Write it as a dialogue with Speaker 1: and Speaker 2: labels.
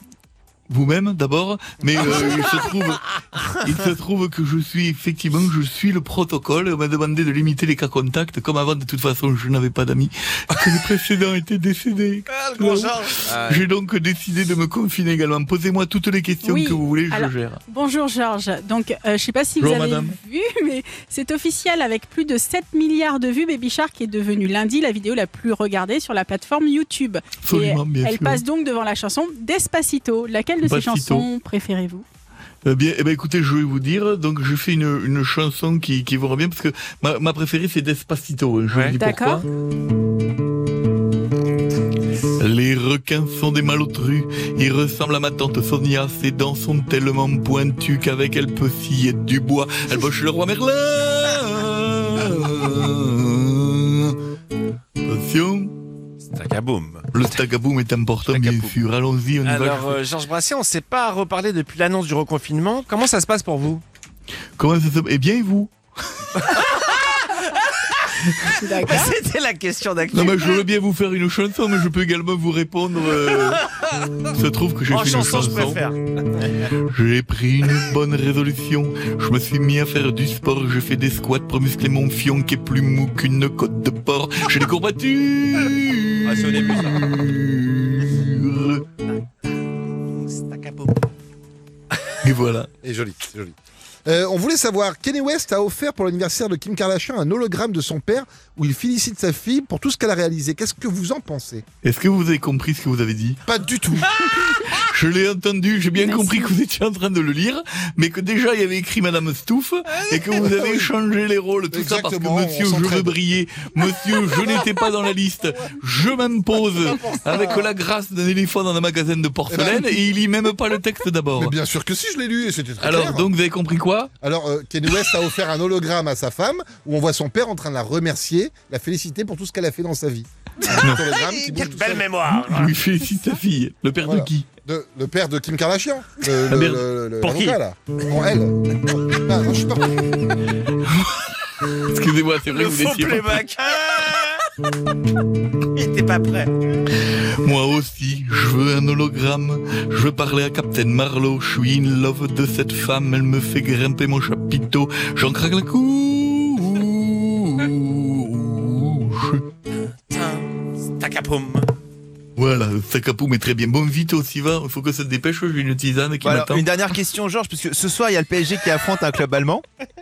Speaker 1: Vous-même, d'abord, mais euh, il se trouve, il se trouve que je suis effectivement, je suis le protocole. On m'a demandé de limiter les cas contacts, comme avant. De toute façon, je n'avais pas d'amis. Que le précédent était décédé.
Speaker 2: Ah,
Speaker 1: Non. J'ai donc décidé de me confiner également. Posez-moi toutes les questions
Speaker 3: Oui,
Speaker 1: que vous voulez, je
Speaker 3: alors-
Speaker 1: gère.
Speaker 3: Bonjour Georges. Donc, euh, je ne sais pas si
Speaker 1: Bonjour,
Speaker 3: vous avez
Speaker 1: madame.
Speaker 3: vu, mais c'est officiel avec plus de 7 milliards de vues. Baby Shark est devenue lundi la vidéo la plus regardée sur la plateforme YouTube.
Speaker 1: Absolument, bien
Speaker 3: Elle
Speaker 1: sûr.
Speaker 3: passe donc devant la chanson Despacito. Laquelle de ces
Speaker 1: Despacito.
Speaker 3: chansons préférez-vous
Speaker 1: Eh bien, eh bien, écoutez, je vais vous dire. Donc, je fais une, une chanson qui, qui vous revient parce que ma, ma préférée, c'est Despacito. hein. Je
Speaker 2: Ouais.
Speaker 1: vous dis pourquoi.
Speaker 3: D'accord.
Speaker 1: Les requins sont des malotrus. Ils ressemblent à ma tante Sonia. Ses dents sont tellement pointues qu'avec elle peut scier du bois. Elle boche le roi Merlin. Attention.
Speaker 2: Stacaboum.
Speaker 1: Le stagaboum est important, bien
Speaker 2: Stagaboum.
Speaker 1: sûr. Allons-y, on y va.
Speaker 2: Alors, euh, Georges Brassé, on ne s'est pas reparlé depuis l'annonce du reconfinement. Comment ça se passe pour vous
Speaker 1: Comment ça se... Eh bien, et vous
Speaker 2: Bah, C'était la question d'actu.
Speaker 1: Non, mais je veux bien vous faire une chanson, mais je peux également vous répondre. euh, Se trouve que j'ai
Speaker 2: En
Speaker 1: fait une
Speaker 2: chanson, je
Speaker 1: chanson.
Speaker 2: préfère.
Speaker 1: J'ai pris une bonne résolution. Je me suis mis à faire du sport. Je fais des squats pour muscler mon fion qui est plus mou qu'une côte de porc. J'ai des courbatures.
Speaker 2: Ah, c'est au début,
Speaker 1: ça.
Speaker 2: Stacaboum.
Speaker 1: Et voilà.
Speaker 4: Et joli, c'est joli. Euh, on voulait savoir, Kanye West a offert pour l'anniversaire de Kim Kardashian un hologramme de son père où il félicite sa fille pour tout ce qu'elle a réalisé. Qu'est-ce que vous en pensez
Speaker 1: Est-ce que vous avez compris ce que vous avez dit
Speaker 4: Pas du tout.
Speaker 1: Je l'ai entendu, j'ai bien
Speaker 3: Merci.
Speaker 1: compris que vous étiez en train de le lire, mais que déjà il y avait écrit Madame Stouff et que vous avez changé les rôles, tout ça
Speaker 4: Exactement,
Speaker 1: parce
Speaker 4: on
Speaker 1: que Monsieur, je veux
Speaker 4: s'entraide.
Speaker 1: briller, Monsieur, je n'étais pas dans la liste, je m'impose avec la grâce d'un éléphant dans un magasin de porcelaine et il lit même pas le texte
Speaker 4: Eh ben. Mais
Speaker 1: d'abord.
Speaker 4: bien sûr que si, je l'ai lu et c'était très
Speaker 1: Oh. Alors
Speaker 4: clair.
Speaker 1: donc vous avez compris quoi
Speaker 4: Alors, euh, Kanye West a offert un hologramme à sa femme où on voit son père en train de la remercier, la féliciter pour tout ce qu'elle a fait dans sa vie. Un hologramme qui bouge
Speaker 2: Quelle
Speaker 4: tout
Speaker 2: belle
Speaker 4: seul.
Speaker 2: mémoire
Speaker 1: Je lui félicite sa fille, le père
Speaker 4: Ah, Voilà.
Speaker 1: de qui
Speaker 4: De- le père de Kim Kardashian. Le,
Speaker 1: Ah,
Speaker 4: le-
Speaker 1: merde.
Speaker 4: le- le-
Speaker 2: Pour qui
Speaker 4: l'avocat, là. Pour elle. Ah, non, je suis pas.
Speaker 1: Excusez-moi, c'est vrai
Speaker 2: Le
Speaker 1: que vous
Speaker 2: faux
Speaker 1: étiez...
Speaker 2: playback Ah Il était pas prêt.
Speaker 1: Moi aussi, je veux un hologramme. Je veux parler à Captain Marlowe. Je suis in love de cette femme. Elle me fait grimper mon chapiteau. J'en craque la couche.
Speaker 2: Stacaboum.
Speaker 1: Voilà, Sakapou, mais très bien. Bon, vite aussi, va. Il faut que ça te dépêche. J'ai une tisane qui
Speaker 5: Bon, alors,
Speaker 1: m'attend.
Speaker 5: une dernière question, Georges, parce que ce soir, il y a le PSG qui affronte un club allemand